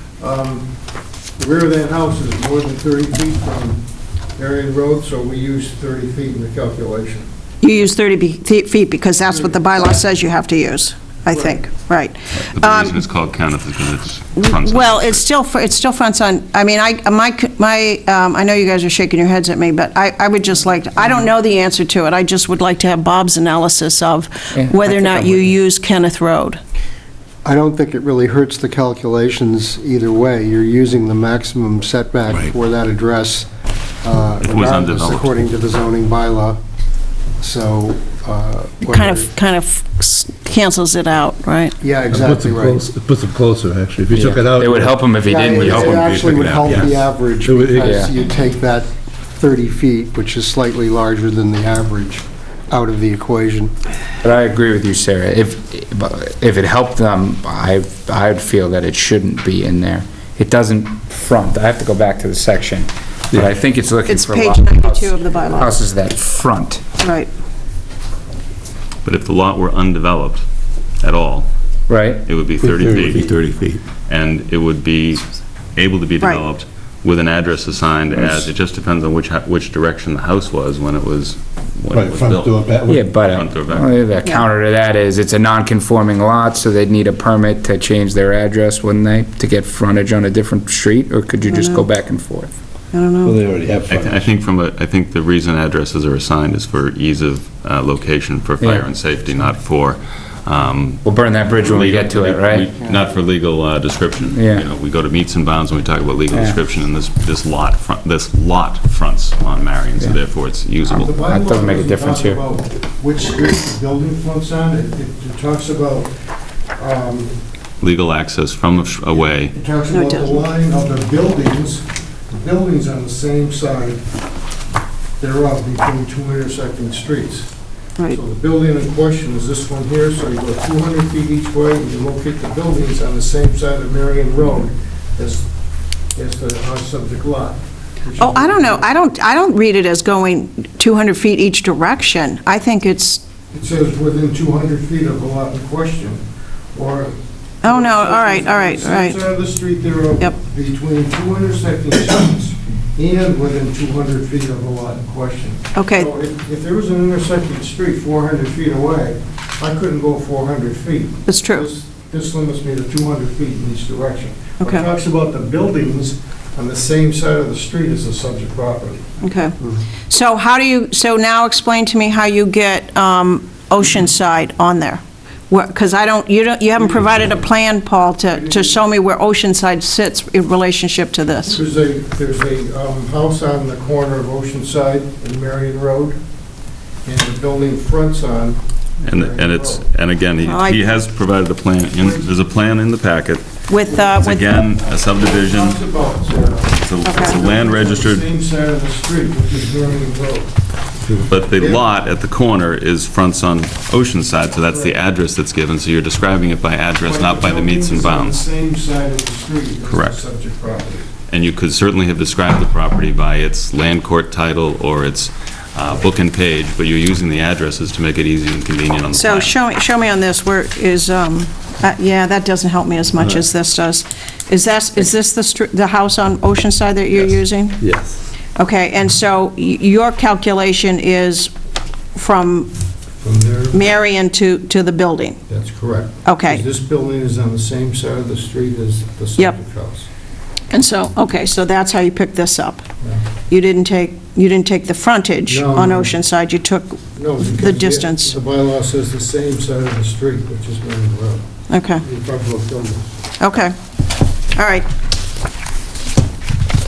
Um, The rear of that house is more than 30 feet from Marion Road, so we use 30 feet in the calculation. You use 30 be- fe- feet because that's what the bylaw says you have to use, I think, right. But the reason Um, it's called Kenneth is because it's front. Well, it's still, fr- it's still fronts on, I mean, I, my, c- my, um, I know you guys are shaking your heads at me, but I, I would just like, I don't know the answer to it. I just would like to have Bob's analysis of Yeah, I whether or think not I'm you with you. use Kenneth Road. I don't think it really hurts the calculations either way. You're using the maximum setback Right. for that address uh, was regardless, undeveloped. according to the zoning bylaw. So... uh, Kind whether- of, kind of s- cancels it out, right? Yeah, It puts exactly them right. close- It puts them closer, actually. If you took it out. It would help him if he Yeah, didn't it- use help It them it. if you actually took would it out, help the yeah. average It would- it- because Yeah. you take that 30 feet, which is slightly larger than the average, out of the equation. But I agree with you, Sarah. If, if it helped them, I, I'd feel that it shouldn't be in there. It doesn't front. I have to go back to the section, but I think it's looking It's for. page lot- 92 of the bylaw, Houses that front. right. But if the lot were undeveloped at all, Right. it would be 30 It'd be feet, 30 feet. and it would be able to be Right. developed with an address assigned as, it just depends on which, hou- which direction the house was when it was, when it Right, was front door, built. back. Yeah, but, uh, Front or back. well, the counter to that is, it's a non-conforming lot, so they'd need a permit to change their address, wouldn't they, to get frontage on a different street, or could you just go back and forth? Well, they already have I th- I frontage. think from a, I think the reason addresses are assigned is for ease of uh, location for fire Yeah. and safety, not for, um... We'll burn that bridge when we get to it, legal- right? we- Not for legal uh, description. Yeah. You know, we go to meets and bounds when we talk about legal Yeah. description, and this, this lot, front- this lot fronts on Marion, so Yeah. therefore it's usable. Uh, The That bylaw doesn't make a doesn't difference talk here. about Which street the building fronts on, it it- it talks about, um, Legal access from away, it talks No, it about the doesn't. line of the buildings, the buildings on the same side thereof between two intersecting streets. Right. So the building in question is this one here, so you go 200 feet each way, and you locate the buildings on the same side of Marion Road as, as the our subject lot. which Oh, is- I don't know, I don't, I don't read it as going 200 feet each direction. I think it's, It says within 200 feet of the lot in question, or... oh, no, all right, all right, all Same right. side of the street thereof, Yep. between two intersecting streets, and within 200 feet of the lot in question. Okay, So if if there was an intersecting street 400 feet away, I couldn't go 400 feet. that's true. This- This limits me to 200 feet in each direction. But Okay. It talks about the buildings on the same side of the street as the subject property. Okay. So how do you, so now explain to me how you get um, Oceanside on there? Because I don't, you don't, you haven't provided a plan, Paul, to, to show me where Oceanside sits in relationship to this. There's a, there's a um, house on the corner of Oceanside and Marion Road, and the building fronts on. and, and it's, and again, he Well, Oh, I- he has provided a plan, in- there's a plan in the packet. With, uh, It's with, again a subdivision, Talks about, uh, it's a it's a Okay. land registered, Same side of the street, which is Marion Road. but the lot at the corner is fronts on Oceanside, so that's the address that's given, so you're describing it by address, not by the meets and Buildings on the bounds. Same side of the street as the Correct. subject property. And you could certainly have described the property by its land court title or its uh, book and page, but you're using the addresses to make it easy and convenient on the so plan. show me, show me on this, where is, um, uh, yeah, that doesn't help me as much as this does. Is that, is this the, str- the house on Oceanside that you're using? Yes. Okay, and so y- your calculation is from From there, Marion to, to the building? that's correct. Okay. This building is on the same side of the street as the Yep. subject house. And so, okay, so that's how you picked this up. You didn't take, you didn't take the frontage No, on no. Oceanside, you took, No, because The distance. The bylaw says the same side of the street, which is Marion Road. okay, You talk about buildings. okay, all right.